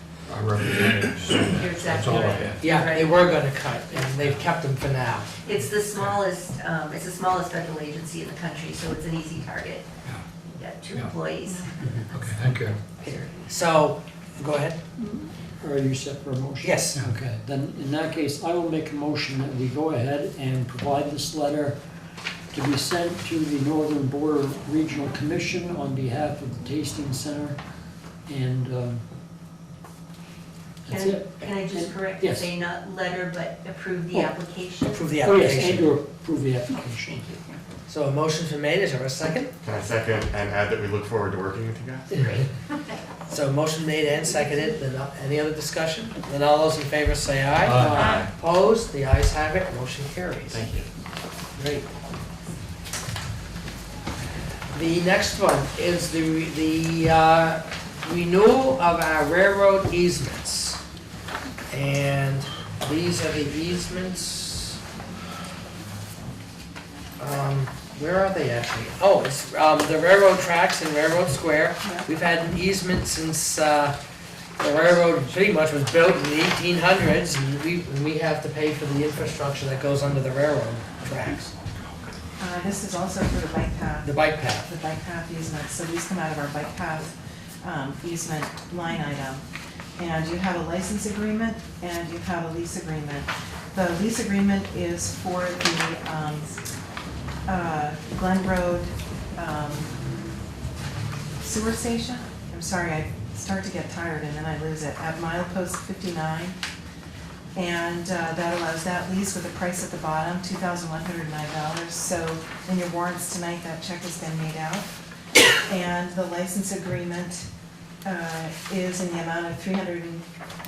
our representative said You're that. That's exactly all I right. had. Yeah, they Right. were gonna cut, and they've kept them for now. It's the smallest, um, it's the smallest federal agency in the country, so it's an easy target. You got two Yeah. employees. Okay, thank you. So, go ahead. Are you set for a motion? Yes. Okay, then in that case, I will make a motion that we go ahead and provide this letter to be sent to the Northern Border Regional Commission on behalf of the Tasting Center, and, um, that's Can it. can I just correct, Yes. say not letter, but approve the Oh. application? Approve the Oh, yes, and application. to approve the application. Thank you. So a motion's been made, is there a second? Can I second and add that we look forward to working with you guys? So motion made and seconded, then uh, any other discussion? Then all those in favor say aye. Uh, Aye. Opposed, the ayes have it, motion carries. Thank you. Great. The next one is the, the uh, renewal of our railroad easements. And these are the easements. Um, Where are they actually? Oh, it's um, the railroad tracks in Railroad Square. Yeah. We've had an easement since uh, the railroad pretty much was built in the eighteen hundreds, and we, and we have to pay for the infrastructure that goes under the railroad tracks, Uh, This is also for the bike path, the bike path. the bike path easement, so these come out of our bike path um, easement line item. And you have a license agreement and you have a lease agreement. The lease agreement is for the um, uh, Glen Road um, sewer station. I'm sorry, I start to get tired and then I lose it, at milepost 59. And uh, that allows that lease with a price at the bottom, two thousand one hundred nine dollars. So in your warrants tonight, that check has been made out. And the license agreement uh, is in the amount of three hundred and,